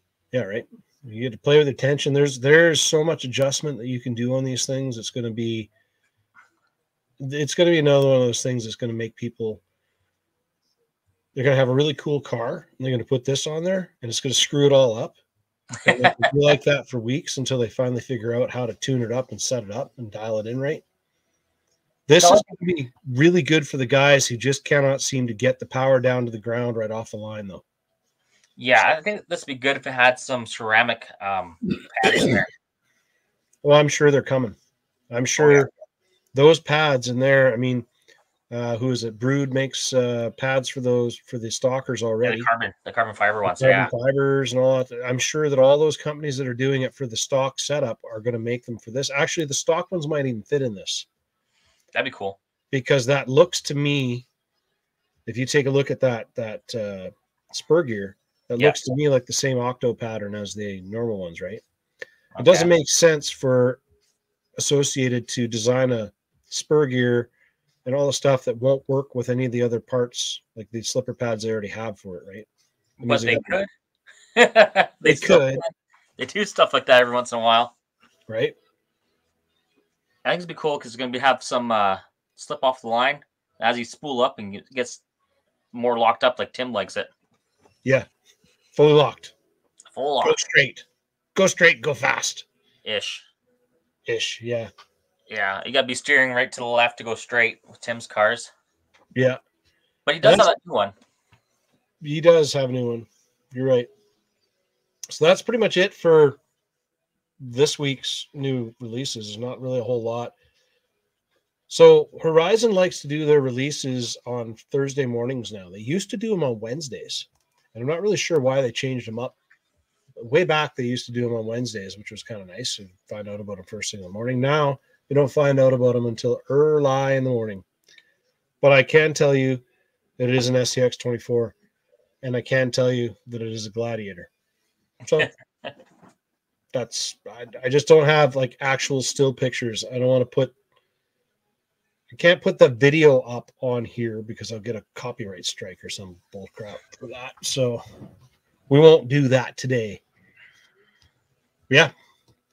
Yeah, right. You get to play with the tension. There's there's so much adjustment that you can do on these things. It's going to be it's going to be another one of those things that's going to make people. They're going to have a really cool car, and they're going to put this on there, and it's going to screw it all up. Like that for weeks until they finally figure out how to tune it up and set it up and dial it in right. This is going to be really good for the guys who just cannot seem to get the power down to the ground right off the line, though. Yeah, I think this would be good if it had some ceramic um, pads in there. Well, I'm sure they're coming. I'm sure oh, yeah. those pads in there. I mean, uh, who is it? Brood makes uh, pads for those for the stalkers already. Yeah, the carbon, the carbon fiber ones. Carbon yeah, fibers and all that. I'm sure that all those companies that are doing it for the stock setup are going to make them for this. Actually, the stock ones might even fit in this. That'd be cool. Because that looks to me, if you take a look at that that uh, spur gear, that yeah. looks to me like the same octo pattern as the normal ones, right? Okay. It doesn't make sense for associated to design a spur gear and all the stuff that won't work with any of the other parts, like the slipper pads they already have for it, right? but they could. they, they could. They do stuff like that every once in a while, right? I think it'd be cool because it's going to be have some uh, slip off the line as you spool up and gets more locked up, like Tim likes it. Yeah, fully locked. Full lock. Go straight. Go straight. Go fast. Ish. Ish. Yeah. Yeah, you got to be steering right to the left to go straight with Tim's cars. Yeah. But he does that's, have a new one. He does have a new one. You're right. So that's pretty much it for this week's new releases. Is not really a whole lot. So Horizon likes to do their releases on Thursday mornings now. They used to do them on Wednesdays, and I'm not really sure why they changed them up. Way back, they used to do them on Wednesdays, which was kind of nice to find out about them first thing in the morning. Now you don't find out about them until early in the morning. But I can tell you that it is an SCX 24, and I can tell you that it is a Gladiator. So that's I, I just don't have like actual still pictures. I don't want to put I can't put the video up on here because I'll get a copyright strike or some bull crap for that. So we won't do that today. Yeah,